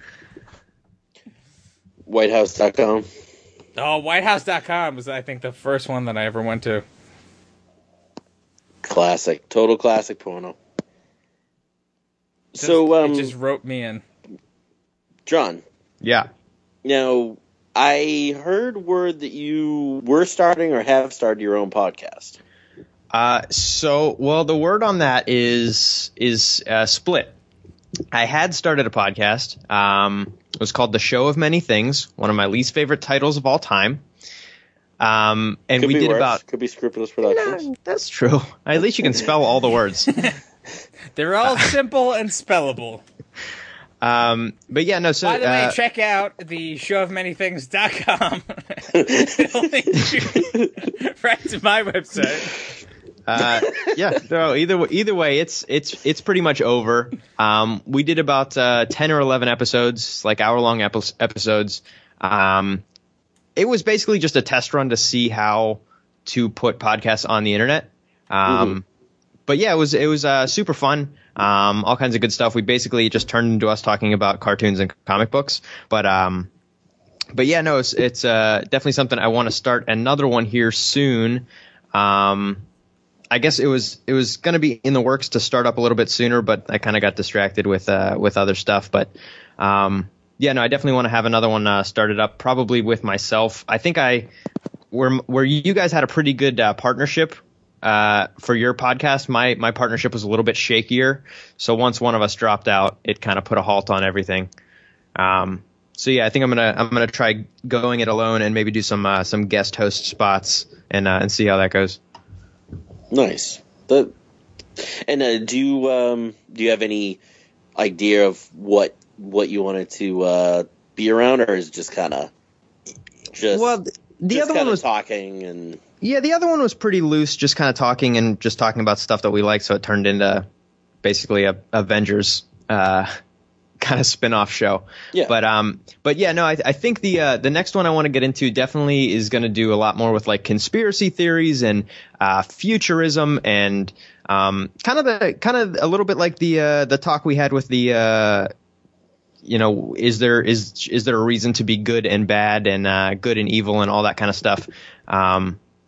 Whitehouse.com. oh, whitehouse.com was I think the first one that I ever went to. Classic. Total classic porno. Just- so, um, it just roped me in. John, Yeah. now I heard word that you were starting or have started your own podcast. Uh, so, well, the word on that is is uh, split. I had started a podcast. Um, it was called "The Show of Many Things," one of my least favorite titles of all time. Um, and Could we be did worse. about Could be Scrupulous Productions. that's true. At least you can spell all the words. They're all simple and spellable. Um, but yeah, no. So By the way, uh, check out the show of many things.com. It'll link you right to my website. uh, yeah. No, either wa- either way, it's it's it's pretty much over. Um, we did about uh, ten or eleven episodes, like hour long episodes. Um, it was basically just a test run to see how to put podcasts on the internet. Um, But yeah, it was it was uh, super fun. Um, all kinds of good stuff. We basically just turned into us talking about cartoons and comic books. But um, but yeah, no, it's it's uh, definitely something I want to start another one here soon. Um, I guess it was it was going to be in the works to start up a little bit sooner, but I kind of got distracted with uh, with other stuff. But um, yeah, no, I definitely want to have another one uh, started up, probably with myself. I think I where where you guys had a pretty good uh, partnership uh, for your podcast. My my partnership was a little bit shakier, so once one of us dropped out, it kind of put a halt on everything. Um, so yeah, I think I'm gonna I'm gonna try going it alone and maybe do some uh, some guest host spots and uh, and see how that goes. Nice. The, and uh, do you um, do you have any idea of what what you wanted to uh, be around, or is it just kind of just well, th- the just other one kinda was talking and yeah, the other one was pretty loose, just kind of talking and just talking about stuff that we like. So it turned into basically a Avengers uh, kind of spin-off show. Yeah. But um, but yeah, no, I, I think the uh, the next one I want to get into definitely is going to do a lot more with like conspiracy theories and uh, futurism and um, kind of the kind of a little bit like the uh, the talk we had with the. Uh, you know, is there is is there a reason to be good and bad and uh, good and evil and all that kind of stuff? Um,